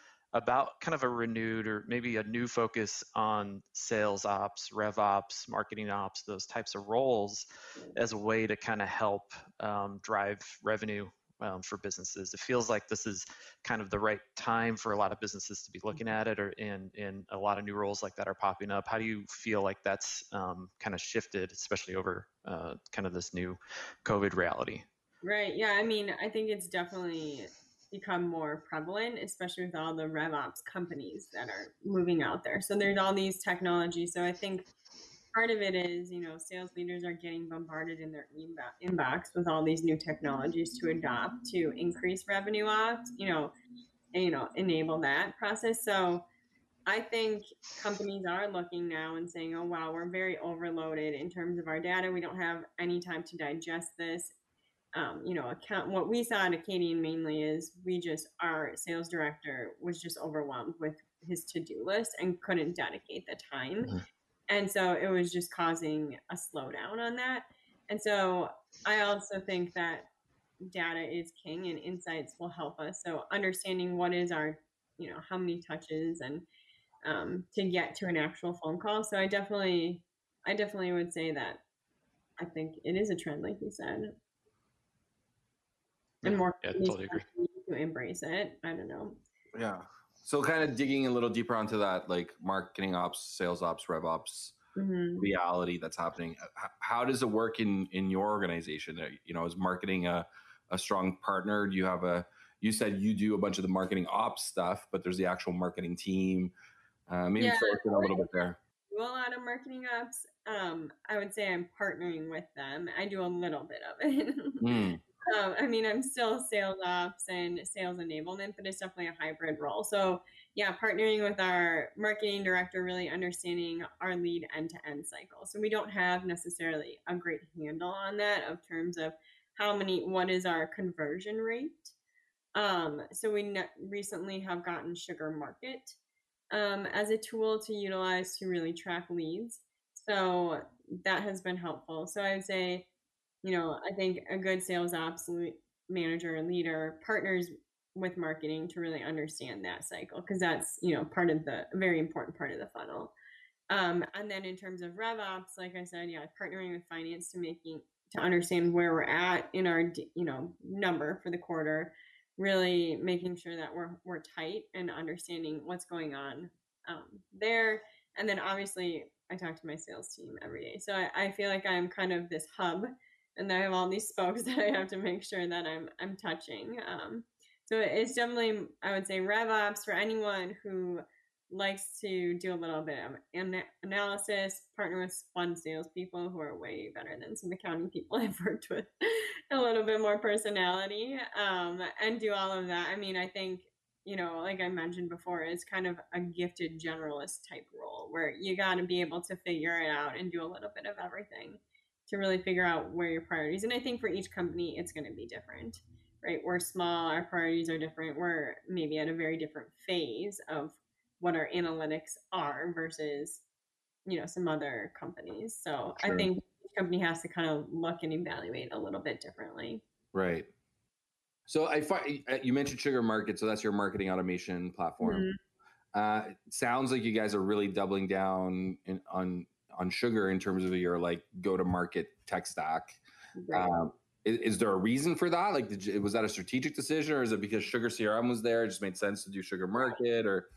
about kind of a renewed or maybe a new focus on sales ops, rev ops, marketing ops, those types of roles as a way to kind of help um, drive revenue um, for businesses. It feels like this is kind of the right time for a lot of businesses to be looking at it, or in in a lot of new roles like that are popping up. How do you feel like that's um, kind of shifted, especially over uh, kind of this new COVID reality? Right. Yeah. I mean, I think it's definitely become more prevalent, especially with all the RevOps companies that are moving out there. So there's all these technologies. So I think part of it is, you know, sales leaders are getting bombarded in their inbox with all these new technologies to adopt to increase revenue ops, you know, and, you know, enable that process. So I think companies are looking now and saying, oh, wow, we're very overloaded in terms of our data. We don't have any time to digest this um, you know, account what we saw at Akkadian mainly is we just our sales director was just overwhelmed with his to-do list and couldn't dedicate the time. Mm-hmm. And so it was just causing a slowdown on that. And so I also think that data is king and insights will help us. So understanding what is our, you know, how many touches and um, to get to an actual phone call. So I definitely, I definitely would say that I think it is a trend, like you said and more yeah, totally agree. to embrace it. I don't know. Yeah. So kind of digging a little deeper onto that, like marketing ops, sales ops, rev ops mm-hmm. reality that's happening. How does it work in in your organization? You know, is marketing a a strong partner? Do you have a you said you do a bunch of the marketing ops stuff, but there's the actual marketing team. Uh, maybe yeah, fill a little bit there. Do a lot of marketing ops. Um, I would say I'm partnering with them. I do a little bit of it. mm um, I mean, I'm still sales ops and sales enablement, but it's definitely a hybrid role. So, yeah, partnering with our marketing director, really understanding our lead end to end cycle. So, we don't have necessarily a great handle on that of terms of how many, what is our conversion rate. Um, so, we ne- recently have gotten Sugar Market um, as a tool to utilize to really track leads. So, that has been helpful. So, I would say, you know, I think a good sales ops manager leader partners with marketing to really understand that cycle because that's you know part of the very important part of the funnel. Um, and then in terms of rev ops, like I said, yeah, partnering with finance to making to understand where we're at in our you know number for the quarter, really making sure that we're we're tight and understanding what's going on um, there. And then obviously, I talk to my sales team every day, so I, I feel like I'm kind of this hub and I have all these spokes that I have to make sure that I'm I'm touching. Um, so it's definitely I would say RevOps for anyone who likes to do a little bit of an- analysis, partner with fun salespeople who are way better than some accounting people I've worked with, a little bit more personality, um, and do all of that. I mean, I think you know, like I mentioned before, it's kind of a gifted generalist type role where you got to be able to figure it out and do a little bit of everything to really figure out where your priorities and i think for each company it's going to be different right? We're small our priorities are different we're maybe at a very different phase of what our analytics are versus you know some other companies. So i think each company has to kind of look and evaluate a little bit differently. Right. So i find you mentioned sugar market so that's your marketing automation platform. Mm-hmm. uh, sounds like you guys are really doubling down in, on on sugar in terms of your like go to market tech stack. Right. Um, is, is, there a reason for that? Like, you, was that a strategic decision, or is it because Sugar CRM was there? It just made sense to do Sugar Market, or